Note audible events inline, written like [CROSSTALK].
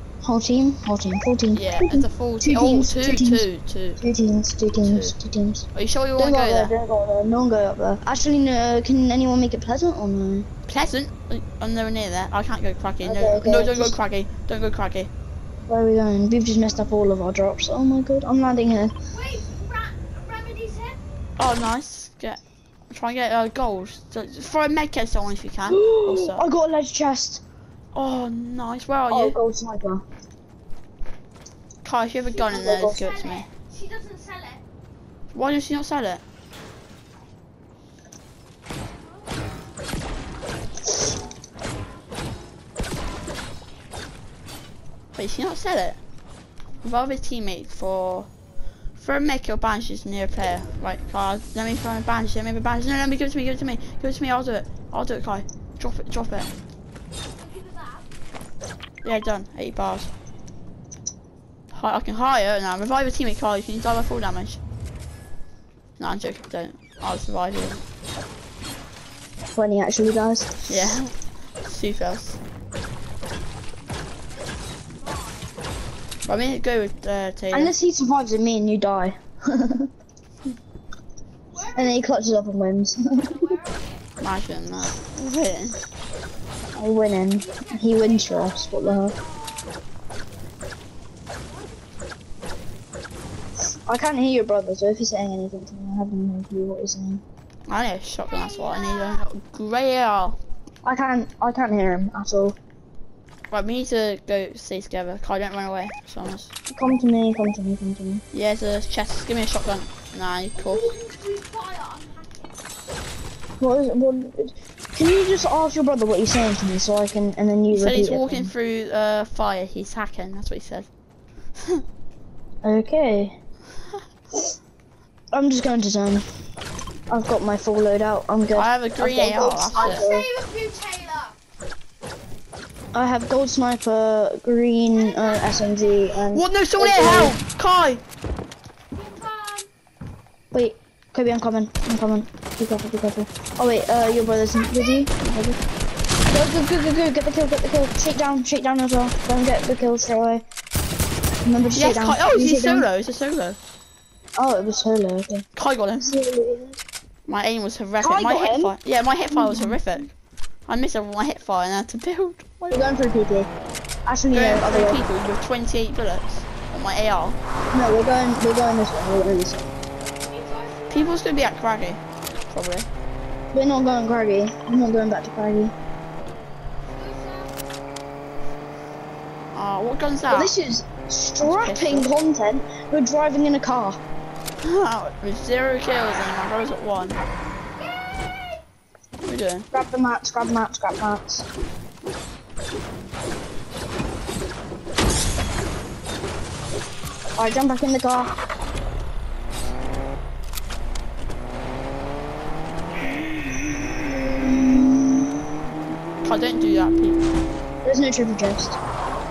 Whole team, whole team, full team. Yeah, it's a full team. Oh, teams, two, two teams. two, two. Two teams, two teams, two teams. Are you sure you want to go there, there? don't go there, don't go up there. Actually, no, can anyone make it pleasant or no? Pleasant? I'm nowhere near there. I can't go craggy. Okay, No, okay, no, don't just- go craggy. Don't go craggy. Where are we going? We've just messed up all of our drops. Oh my god, I'm landing here. Wait, Ra Remedy's here? Oh, nice. Get. Try and get uh, gold. So, just throw a med kit someone if you can. [GASPS] I got a ledge chest. Oh, nice. Where are Oh, you? gold sniper. Kai, if you have a gun in there, just give it to me. She doesn't sell it. Why does she not sell it? Wait, she not sell it? Involve his teammate for for a mech or banishes near a player. Right, Kai, let me find a banish, let me have a banish. No, let me give it to me, give it to me, give it to me, I'll do it. I'll do it, Kai. Drop it, drop it. Give it that. Yeah, done. Eight bars. Hi, I can hire now. Revive a teammate. You can die by full damage. No, I'm joking. Don't. I'll survive you. When he actually dies. Yeah. Two fails. But I mean, go with uh, Taylor. Unless he survives and me and you die. [LAUGHS] and then he clutches up and wins. [LAUGHS] Imagine that. Win. I winning. He wins for us. What the hell? I can't hear your brother, so if he's saying anything to me, I have no clue what he's saying. I need a shotgun. That's what I need. A grey AR. I can't. I can't hear him at all. Right, we need to go stay together. Kai, don't run away. I promise. Come to me. Come to me. Come to me. Yeah, there's a chest. Give me a shotgun. Nah, cool. What is? What? Can you just ask your brother what he's saying to me so I can, and then you He said he's walking me? through uh, fire. He's hacking. That's what he said. Okay. [LAUGHS] I'm just going to turn. I've got my full load out. I'm good. I have a green I've AR. gold I'll it. sniper. stay with you, Taylor. I have gold sniper, green uh, SMG, and What? No, someone Okay. here! Help! Kai! Wait, Coby, I'm coming. I'm coming. Be careful, be careful. Oh wait, uh, your brother's in with you. Go, go, go, go, go! Get the kill, get the kill. Shake down, shake down as well. Don't get the kill straight away. Remember to shake Yes, down. Kai. Oh, he's shake down. solo. It's a solo. Oh, it was solo. Okay. Kai got him. [LAUGHS] My aim was horrific. Kai my hit him? fire. Yeah, my hip fire was horrific. I missed all my hip fire and I had to build. We're going for people. Actually, no, Going other through people with 28 bullets on my AR. No, we're going. We're going this way. We're going this way. People's gonna be at Craggy, probably. We're not going Craggy. I'm not going back to Craggy. Ah, what gun's that? this is strapping content. We're driving in a car. [LAUGHS] with zero kills and my brother's at one. What are we doing? Grab the mats. Grab the mats. Grab the mats. Alright, jump back in the car. Kai, don't do that, people. There's no triple chest.